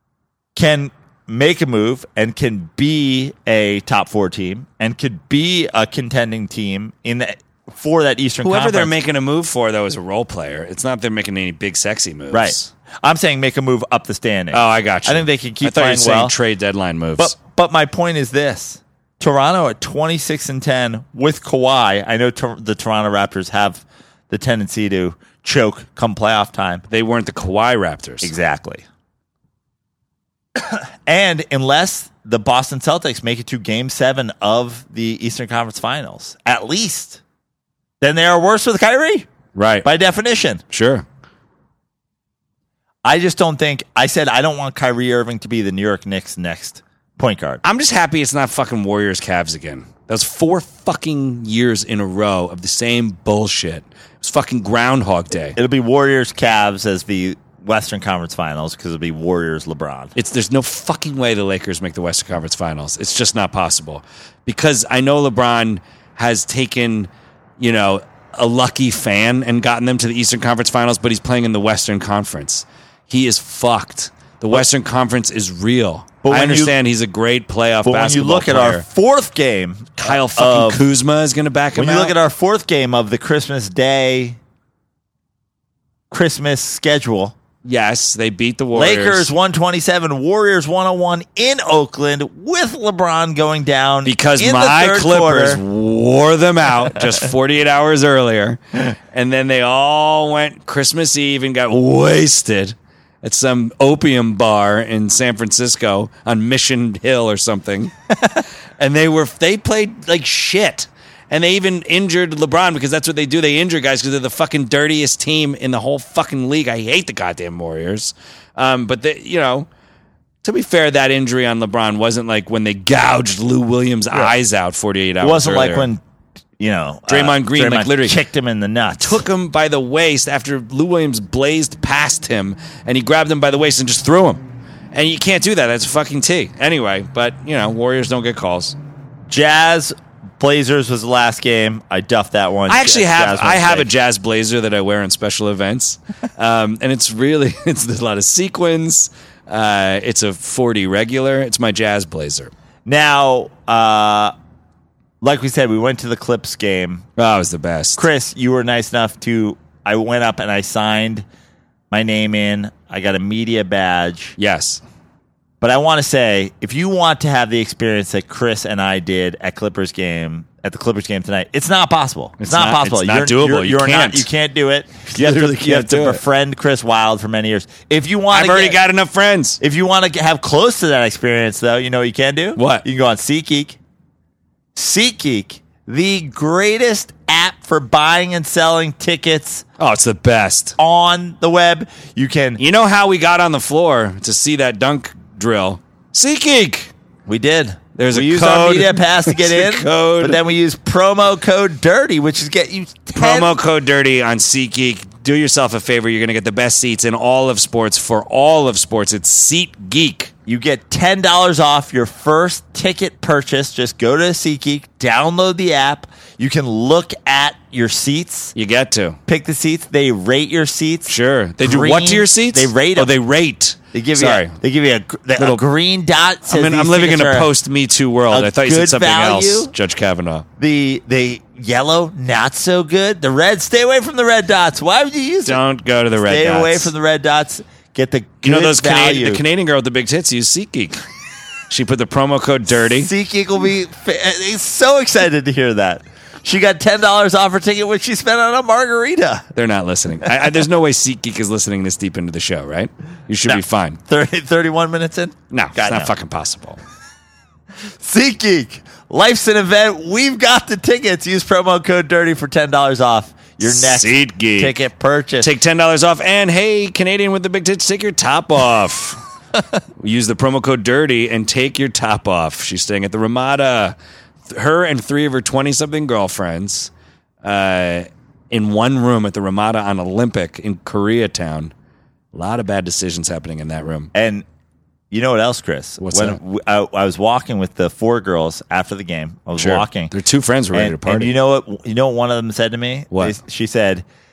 can make a move and can be a top four team and could be a contending team in the, for that Eastern Whoever they're Conference. making a move for, though, is a role player. It's not they're making any big, sexy moves. right. I'm saying make a move up the standing. Oh, I got you. I think they could keep I thought you were playing saying well. trade deadline moves. But but my point is this: Toronto at twenty six and ten with Kawhi. I know Tor- the Toronto Raptors have the tendency to choke come playoff time. they weren't the Kawhi Raptors. Exactly. and unless the Boston Celtics make it to game seven of the Eastern Conference Finals, at least, then they are worse with Kyrie Right. by definition. sure. I just don't think, I said I don't want Kyrie Irving to be the New York Knicks next point guard. I'm just happy it's not fucking Warriors Cavs again. That was four fucking years in a row of the same bullshit. It was fucking Groundhog Day. It'll be Warriors Cavs as the Western Conference Finals because it'll be Warriors LeBron. It's there's no fucking way the Lakers make the Western Conference Finals. It's just not possible because I know LeBron has taken, you know, a lucky fan and gotten them to the Eastern Conference Finals, but he's playing in the Western Conference. He is fucked. The Western Conference is real. But when I you- understand he's a great playoff But when you basketball look player. at our fourth game, Kyle fucking of- Kuzma is going to back him When you out. look at our fourth game of the Christmas Day Christmas schedule, yes, they beat the Warriors. Lakers 127, Warriors 101 in Oakland with LeBron going down because in the my third Clippers quarter. wore them out just 48 hours earlier, and then they all went Christmas Eve and got wasted at some opium bar in San Francisco on Mission Hill or something, and they were they played like shit. And they even injured LeBron because that's what they do. They injure guys because they're the fucking dirtiest team in the whole fucking league. I hate the goddamn Warriors. Um, but they, you know, to be fair, that injury on LeBron wasn't like when they gouged Lou Williams' eyes out 48 hours. It wasn't like earlier. when you know, uh, Draymond Green, like, literally kicked him in the nuts. took him by the waist after Lou Williams blazed past him and he grabbed him by the waist and just threw him. And you can't do that. That's fucking T. Anyway, but you know, Warriors don't get calls. Jazz Blazers was the last game. I duffed that one. I actually Jazz- have Jazz won I have a big. jazz blazer that I wear in special events, um, and it's really it's there's a lot of sequins. Uh, it's a forty regular. It's my jazz blazer. Now, uh, like we said, we went to the Clips game. Oh, it was the best. Chris, you were nice enough to. I went up and I signed my name in. I got a media badge. Yes, But I want to say, if you want to have the experience that Chris and I did at Clippers game at the Clippers game tonight, it's not possible. It's, not, not- possible. it's not doable. You can't. you can't do it. You have literally to, you have can't to do it. befriend Chris Wild for many years. If you want, I've to already get- got enough friends. If you want to have close to that experience, though, you know what you can do? What? You can go on SeatGeek. SeatGeek, the greatest app for buying and selling tickets Oh, it's the best. on the web. You can. You know how we got on the floor to see that dunk drill? SeatGeek. We did. There's we a used our code. media pass to get There's in, a code. but then we use promo code Dirty, which is get you 10 Promo code DIRTY on SeatGeek. Do yourself a favor. You're going to get the best seats in all of sports for all of sports. It's SeatGeek. You get ten dollars off your first ticket purchase. Just go to SeatGeek, download the app. You can look at your seats, You get to. pick the seats. They rate your seats. Sure. They do Green- what to your seats? They rate. Oh, 'em. they rate. They give Sorry. you. A, they give you a, gr- a Little- green dot. I says mean, these I'm living in tickets a are- post Me Too world. a I thought you said good something else, value. Judge Kavanaugh. The the yellow not so good. The red. Stay away from the red dots. Why would you use it? Don't go to the red Stay dots. away from the red dots. Get the You know good those value. Canadian, the Canadian girl with the big tits used SeatGeek. she put the promo code DIRTY. SeatGeek will be fa- is so excited to hear that. She got ten dollars off her ticket, which she spent on a margarita. They're not listening. I, I, there's no way SeatGeek is listening this deep into the show, right? You should be fine. 30, 31 minutes in. No, God, it's not fucking possible. SeatGeek, life's an event. We've got the tickets. Use promo code Dirty for ten dollars off your next SeatGeek. ticket purchase. Take ten dollars off, and hey, Canadian with the big tits, take your top off. Use the promo code DIRTY and take your top off. She's staying at the Ramada. Th- Her and three of her twenty-something girlfriends, uh, in one room at the Ramada on Olympic in Koreatown. A lot of bad decisions happening in that room. And you know what else, Chris? What's when that? w- I, I was walking with the four girls after the game. I was walking. Their two friends were ready to And, party. and you know what? You know what one of them said to me? What? They- she said,